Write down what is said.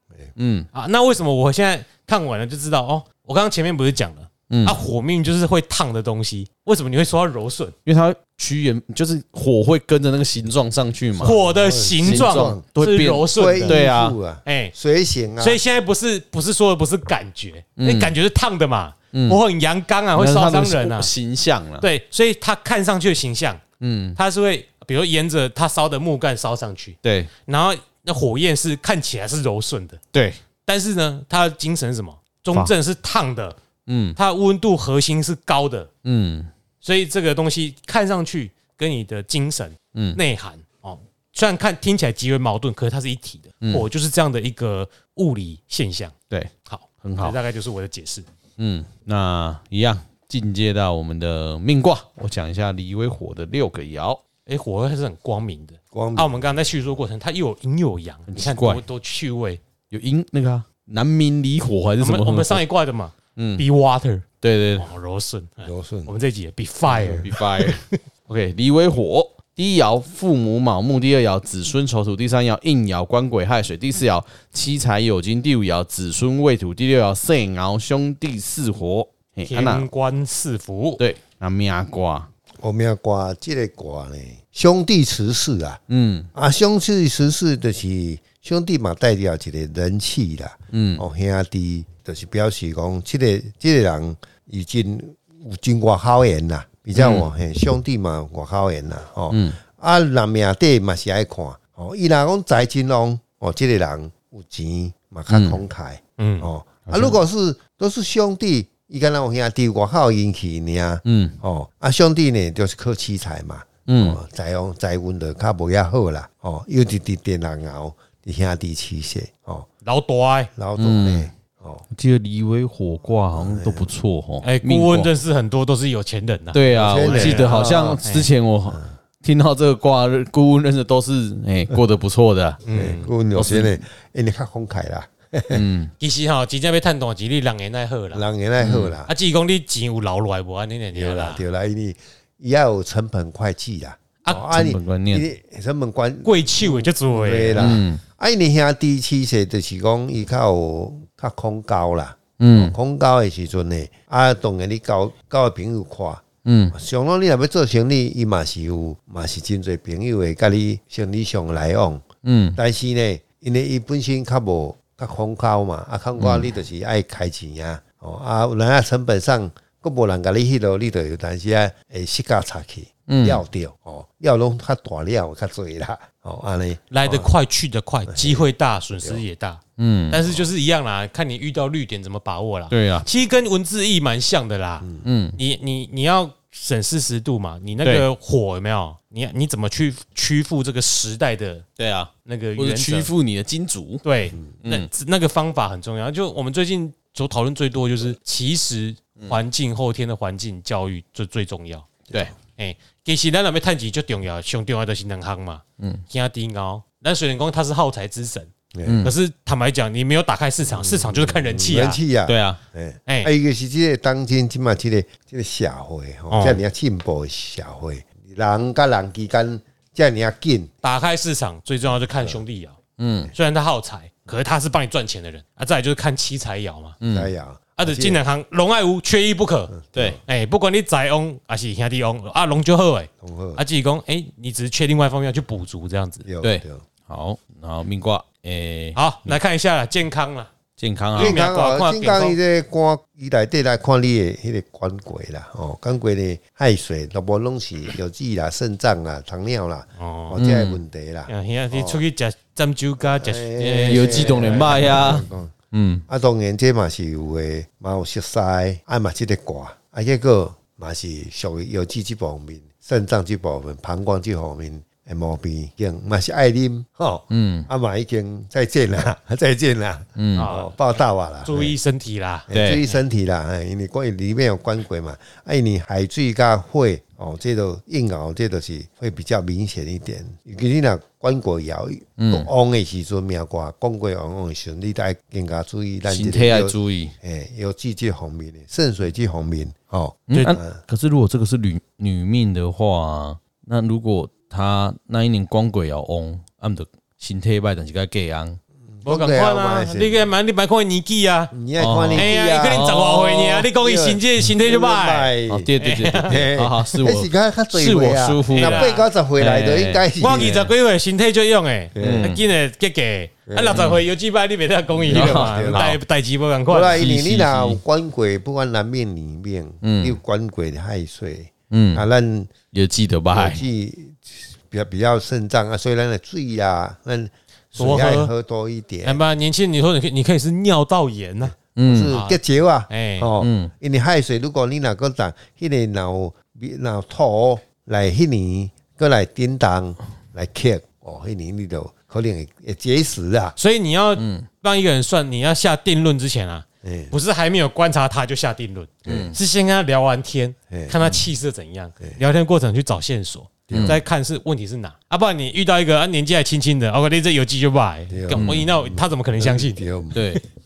嗯啊。那为什么我现在看完了就知道哦？我刚刚前面不是讲了，嗯啊，，火命就是会烫的东西，为什么你会说它柔顺？因为它趋炎，就是火会跟着那个形状上去嘛，火的形状嗯形状是会变柔所顺以的，对啊依附啊，哎、随行啊，所以现在不是不是说的不是感觉，嗯那、感觉是烫的嘛，我很阳刚啊，那会是烧它伤的人啊，形象了，，对，所以他看上去的形象，嗯，他是会比如沿着他烧的木干烧上去，对然后那火焰是看起来是柔顺的，对，但是呢，他的精神是什么？中正是烫的，嗯它的温度核心是高的，嗯，所以这个东西看上去跟你的精神、嗯内涵哦，虽然看听起来极为矛盾，可是它是一体的。嗯我、就是这样的一个物理现象。对，好，很好这大概就是我的解释。嗯，那一样进阶到我们的命卦，我讲一下离为火的六个爻。哎、火还是很光明的。光啊，明我们刚才在叙述过程，它又有阴又有阳，你看奇怪多多趣味。有阴那个啊，南明离火还是我什们么？我们上一卦的嘛，嗯嗯，be water，对对对哦，柔顺。哎柔顺我，们这一集也 be fire， ，be fire。OK，离为火，第一爻父母卯木，第二爻子孙丑土，第三爻应爻官鬼亥水，第四爻七财酉金，第五爻子孙未土，第六爻肾爻兄弟巳火。嘿，安娜天官赐福。啊对，那命卦，我们要挂这个挂呢，兄弟慈氏啊，嗯啊，兄弟慈氏就是兄弟嘛，代表一个人气啦，嗯哦，兄弟就是表示讲，这个这个人已经有经过好缘啦，比较我、嘿兄弟嘛，外好缘啦，哦，嗯啊，人命底嘛是爱看，哦，伊若讲财金旺，哦，这个人有钱嘛较慷慨，嗯，哦，啊，如果是都是兄弟，伊敢若有兄弟外好运气尔，嗯哦，啊，兄弟呢就是靠七财嘛。嗯，哦，财旺财运就较无遐好啦，哦，又伫伫电人熬，伫兄弟起势，哦，老大哎，老总呢，哦，我记得离为火卦好像都不错哦。哎，命顾问卦认识很多都是有钱人呐。对啊，哎有些我人记得好像啊之前我听到这个卦，顾问认识都是哎、过得不错的，嗯，阮有些呢，因为较慷慨啦，嗯，其实吼，真正要趁大钱，你人缘爱好啦。人缘爱好嗯啦啊啊，，只是讲你钱有留落来无安尼就对对啦啦，。对啦，因为伊要有成本会计啦，啊哦成本观念，你成本观贵手的就做对诶，啦，嗯啊，因为兄弟起势就是讲伊较有较恐高啦，嗯恐高的时阵呢，啊，当然你交交的朋友看。嗯上拢你若要做生意，伊嘛是有，嘛是真侪朋友会甲你生理上来往。嗯但是呢，因为伊本身较无较恐高嘛，啊，恐高你就是爱开钱啊，哦啊，有人啊成本上，佫无人甲你迄落，你就有但是啊，会失价差去，嗯，了掉哦，了拢较大了较侪啦，哦安尼，来得快去得快，机会大，损失也大。嗯，但是就是一样啦，看你遇到绿点怎么把握啦。对啊，其实跟文字意蛮像的啦。嗯你你你要审视时度嘛，你那个火有没有？你你怎么去屈服这个时代的对啊，那个或者原屈则？服你的金主，对，那那个方法很重要。就我们最近所讨论最多就是，其实环境后天的环境教育最最重要。对，诶、其实咱若要趁钱最重要，上重要就是两项嘛。嗯，兄弟哦，咱虽然讲他是耗财之神，嗯可是坦白讲，你没有打开市场，市场就是看人气人啊。气啊，对啊，哎。哎、啊，伊个是即个当今即嘛，即个即个社会哦吼，遮尔啊进步的社会，人甲人之间遮尔啊紧，打开市场最重要就看兄弟爻，嗯虽然他耗财，可是他是帮你赚钱的人啊。再来就是看七财爻嘛，哎呀，啊，这金两行龙爱无缺一不可。对，哎、不管你财翁还是兄弟翁，啊龙就好哎、同好啊，自己讲哎，你只是缺另外一方面要去补足这样子。对对好，然后命卦，哎、好，来看一下啦健康啦，健康啊对，健康哦，看健健康康伊这肝伊内底来看你的迄个肝过啦，哦，肝过呢海水，都无拢是有脂啦、肾脏啦、糖尿啦，哦，哦，这些问题啦。啊，现在你出去食针灸加食，哦哎有几种人脉呀？嗯，啊，当然这嘛是有诶，嘛有熟悉，啊嘛即个挂，啊结果嘛是属于有脂即方面、肾脏即部分、膀胱即方面诶毛病，已经嘛是爱啉吼，嗯，啊嘛已经再见啦，再见啦，嗯，哦，报道啊啦，注意身体啦。哎对注意身体啦，哎，因为关于里面有关鬼嘛，哎，你海水加会哦，这都硬熬，这都是会比较明显一点。尤其你若关鬼摇，嗯，旺的时阵命挂，关鬼旺旺的时阵，你得更加注意咱心态要意，注意。哎，有季节方面的肾水这方面，哦，嗯，啊可是如果这个是女女命的话，那如果她那一年光鬼要啊翁，俺们的心态歹，但是该给昂。嗯无共款啊讲起来，你个蛮你蛮看伊年纪啊，你要看你哎呀，伊可能啊十外岁哎尔，你讲伊身体身体就歹。你就哦，歹对对对对对，好好是我那哎是较较侪是我岁啊疏忽若啦八九十回来的应该是我二十几岁身体就用诶，啊，紧诶结结，啊，六十岁有几摆你袂得讲伊个嘛对，啦代代志无共无啦，款。因为你是若是有管过，不管南面里面，你有管过的海水，嗯啊，咱也记得吧火？气比较比较肾脏啊，所以咱的水啊，咱水多喝要喝多一哎点，妈，年轻你说你可以你可以是尿道炎啊呐，是结节啊，哎哦，因为海水如果你若个长，迄个脑脑土来迄年，过来叮当来克，哦，迄年你就可能会会结石啊，所以你要帮一个人算，你要下定论之前啊，嗯不是还没有观察他就下定论，是先跟他聊完天，看他气色怎样，聊天过程去找线索，嗯再看是问题是哪。啊，不然你遇到一个啊年纪还轻轻的，哦，你这有机就拜对，干我那他怎么可能相信？对，对，